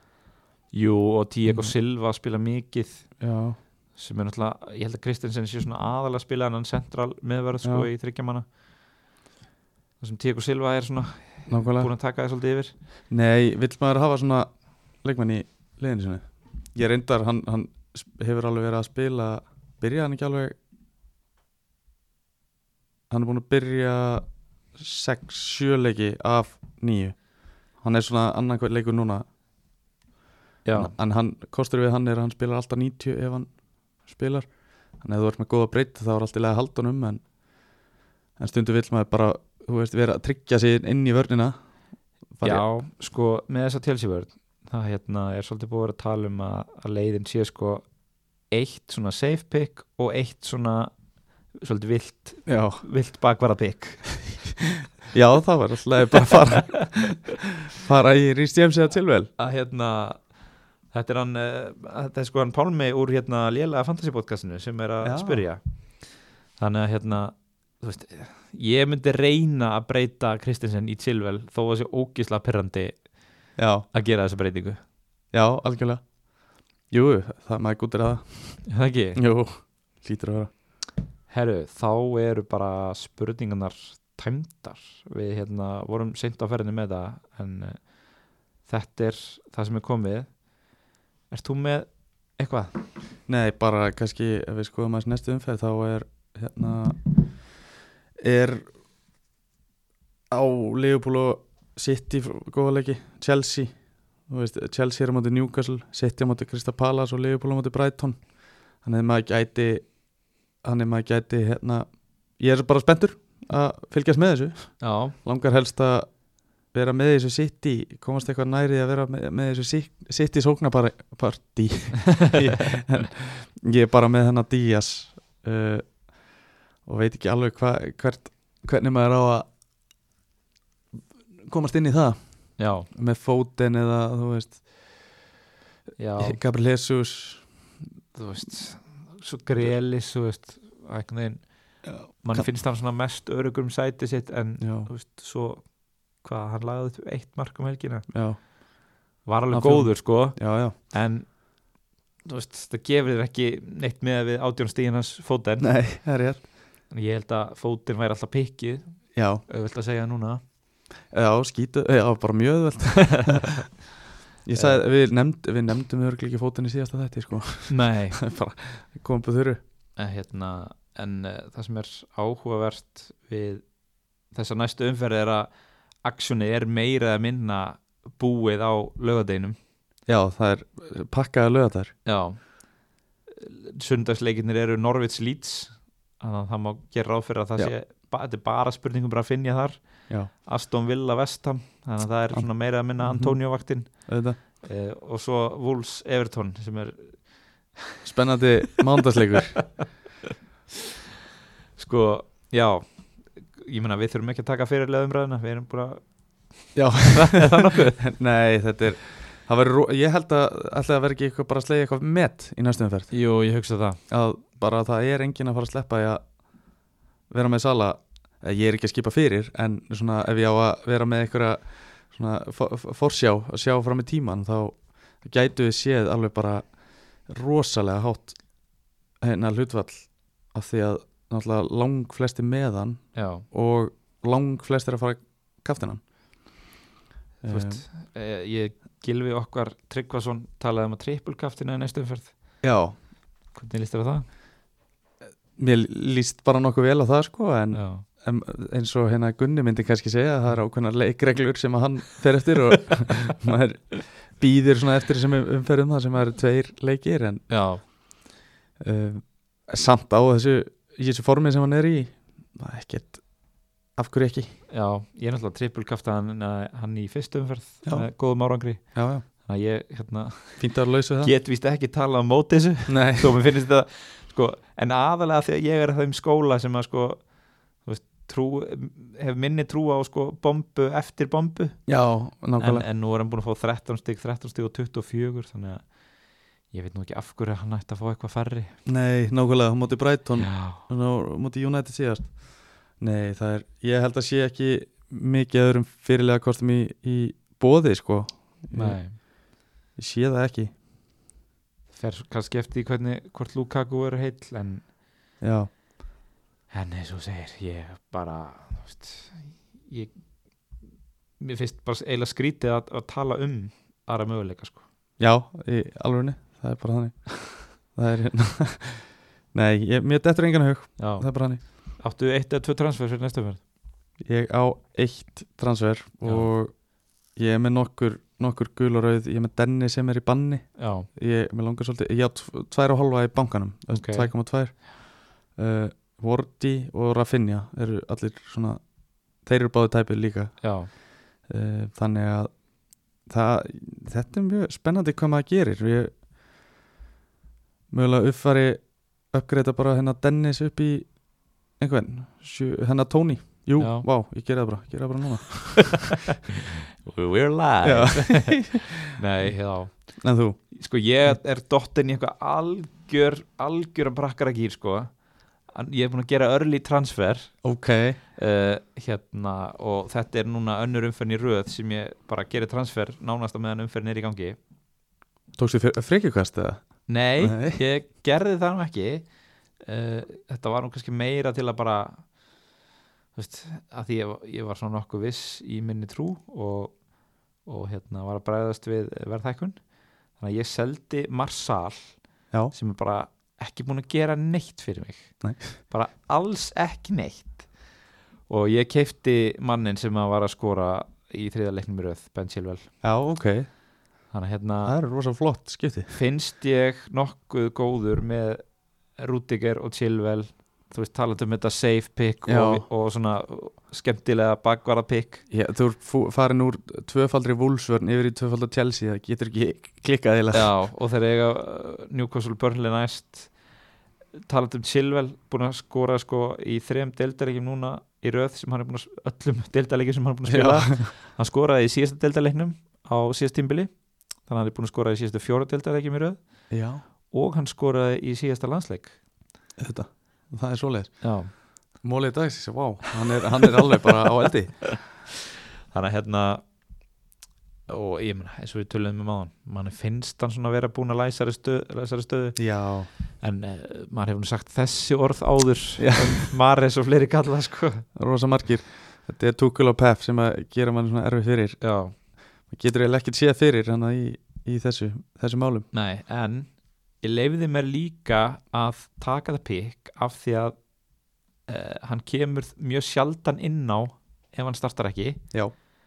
Jú og Diego Mm. Silva spila mikið já, sem er náttúrulega, ég held að Kristensen sé svona aðalega að spila en hann central meðverð sko í þryggjamanna það sem Tíko Silva er svona nákvæmlega búin að taka það svolítið yfir Nei, vill maður hafa svona leikmann í liðinu sinni Ég reyndar, hann, hann sp- hefur alveg verið að spila byrja hann ekki alveg hann er búin að byrja 6-7 leiki af 9 hann er svona annan hver leikur núna en, en hann, kostur við hann er að hann spilar alltaf 90 ef hann spilar en ef þú ert með góða breytt þá er alltaf lega haldunum en, en stundu vill maður bara þú veist, vera að tryggja sig inn í vörnina já, sko með þessa télsivörð það hérna er svolítið búin að vera að tala um að, að leiðin sé sko eitt svona safe pick og eitt svona svolítið vilt, já. vilt bakvara pick Já, það var alltaf bara að fara fara í Rís James eða tilvel að hérna þetta er hann, eh, þetta er sko hann Pálmi úr hérna lélega fantasy podcastinu sem er að Já. spyrja þannig að hérna þú veist, ég myndi reyna að breyta Kristinsen í Silvel þó að sé ógisla perrandi Já, að gera þessa breytingu já, algjörlega Jú, það maður gútir að Er það ekki? það Jú, hlýtur að vera Herru, þá eru bara spurningarnar tæmdar við hérna vorum seint á ferðinni með það en eh, þetta er það sem er komið Ert þú með eitthvað? Nei, bara kannski ef við skoðum aðeins næstu umferð þá er hérna er á Leopold og City fr- góða leiki, Chelsea þú veist, Chelsea er á móti Newcastle City á móti Krista Palace og Leopold á móti Brighton þannig að maður gæti þannig að maður gæti hérna ég er bara spenntur að fylgjast með þessu Já, langar helst að vera með í þessu City komast eitthvað nærið að vera með, með í þessu Sit- City sóknapartí en ég er bara með hennar Díaz uh, og veit ekki alveg hva, hvert, hvernig maður á að komast inn í það já, með fóten eða þú veist já Gabriel Jesus þú veist, svo grelis þú veist, einhvern veginn mann Kann- finnst hann svona mest örugur um sæti sitt en já, þú veist, svo hvað, hann lagði upp eitt mark um helgina já, var alveg Hann fór- góður sko, já, já. en þú veist, það gefur þér ekki neitt með við átjónstíðin hans fóten Nei, það er rétt en ég held að fótinn væri alltaf pikkið já, auðvitað að segja núna já, skítu, já, bara mjög öðvöld ég sagði, við, nefnd, við nefndum örgl ekki fóten í síðasta þetta sko, nei, bara komum på þurru en hérna en uh, það sem er áhugavert við þessa næstu umferð er að aksjoni er meira að minna búið á lögadeinum já, það er pakkaða löða þar Já Sundagsleikinnir eru Norvits Leeds þannig að það má gera ráð fyrir að það Já. sé ba, þetta er bara spurningum bara að finja þar já, Aston Villa Vestham þannig að það er An- svona meira að minna Mhm. Antonio vaktin auðvitað eh, og svo Wolves Everton sem er spennandi mándagsleikur sko, já ég meina við þurfum ekki að taka fyrirlega umræðina við erum bara Já. Er það nokkuð Nei, þetta er það verður, ro- ég held að ætlaði að vera ekki eitthvað bara að slegja eitthvað met í næstum umferð Jú, ég hugsa það að bara það er enginn að fara að sleppa í að vera með sala Eh, ég er ekki að skipa fyrir en svona ef ég á að vera með einhverja svona fo- fo- forsjá að sjá fram í tíman þá gætu við séð alveg bara rosalega hátt hérna hlutvall af því að náttúrulega lang flesti meðan Já, og lang flestir að fara kaftinan Þú veist, eh, ég gilfi okkar Tryggvason talaði um að trippulkaftina í næstu umferð já, hvernig líst þér á það? mér líst bara nokkuð vel á það sko en, Já. en eins og hérna Gunni myndi kannski segja að það er ákveðnar leikreglur sem að hann fer eftir og maður býðir svona eftir sem umferðum það sem það eru tveir leikir en Já, uh, samt á þessu í þessu formi sem hann er í það er ekkert, af hverju ekki já, ég er náttúrulega trippulkafta hann, eh, hann í fyrstu umferð Já. með góðum árangri já, já, þannig að ég hérna, fínt að lausa það get víst ekki tala á móti þessu nei, þó mér finnst þetta sko, en aðalega því að ég er á þeim skóla sem að sko þú veist, trú, hef minni trú á sko bombu eftir bombu já, en, nákvæmlega en nú er hann búin að fá 13 stig 13 stig og 24 þannig að ég veit nú ekki af hverju hann ætti að fá eitthvað færri nei, nákvæmlega, hún móti Brighton já, hún á- móti United síðast nei, það er, ég held að sé ekki mikið öðrum fyrirlega kostum í, í bóði, sko ég, nei ég sé það ekki fer svo kannski eftir því hvernig hvort Lukaku er heill en já, en eins og þú segir, ég bara þú veist, ég mér finnst bara eiginlega skrítið að, að tala um aðra möguleika sko já, í alvegni það er bara þannig það er, hérna nei, ég, mér dettur engan í hug, já. það er bara þannig Áttu eitt eða tvö transfer fyrir næstu umferð? Ég á eitt transfer Já. og ég er með nokkur, nokkur gul og rauð, ég er með Denni sem er í banni Já, ég, mér langar svolítið, ég á tv- tvær og halva í bankanum, Ok. okay. 2,2 uh, Vordi og Rafinha eru allir svona þeir eru báði tæpið líka já, uh, þannig að það, þetta er mjög spennandi hvað maður gerir við mögulega uppfari uppgreita bara hennar Dennis upp í einhvern, sjö- hennar Tony Jú, Já. vá, ég gera það bara, gera það bara núna We're live Nei, já En þú? Sko ég er dottinn í eitthvað algjör algjör að brakkara gýr sko En Ég er búin að gera örli transfer Ok uh, hérna og þetta er núna önnur umferðin í röð sem ég bara gerir transfer nánast á meðan umferðin er í gangi Tókstu frekjukast eða? Nei, Nei. ég gerði það nú ekki uh, Þetta var nú kannski meira til að bara þú veist, að því ég, var- ég var svona nokkuð viss í minni trú og, og hérna var að bregðast við verðhækkun þannig að ég seldi Marsal Já, sem er bara ekki búin að gera neitt fyrir mig Nei. bara alls ekki neitt og ég keipti mannin sem að var að skora í þriða leiknum í röð, Ben Silvel já ok þannig að hérna Það er rosa flott skipti finnst ég nokkuð góður með Rudiger og Chilwell þú veist talandi um þetta safe pick og, Já. og svona skemmtilega bakvara pick Já, þú er fú- farin úr tvöfaldri vúlsvörn yfir í tvöfaldra Chelsea það getur ekki klikkað eða Já, og þegar eiga uh, Newcastle Burnley næst talandi um Chilwell búin að skora sko í þrem deildaríkjum núna í röð sem hann er búin að sp- öllum deildaríkjum sem hann er búin að spila hann skoraði í síðasta deildaríknum á síðast tímbili þannig að hann er búin að skora í síðasta fjóra deildaríkjum í röð Já, og hann skoraði í síðasta landsleik þetta Það er svoleiðis Já Mólið dagsins, vá, hann er, hann er alveg bara á eldi þannig að hérna og ég meina, eins og við töluðum um áðan mann finnst hann svona að vera búin að læsari stöðu, læsari stöðu. Já, en uh, maður hefur nú sagt þessi orð áður Já. um Mares og fleiri kalla sko. rosa margir Þetta er Tukul og Pep sem að gera mann svona erfið fyrir já, Maður getur eiginlega ekkert séð fyrir hann í, í þessu, þessu málum nei, en ég leifiði mér líka að taka það pikk af því að uh, hann kemur mjög sjaldan inn á ef hann startar ekki Já,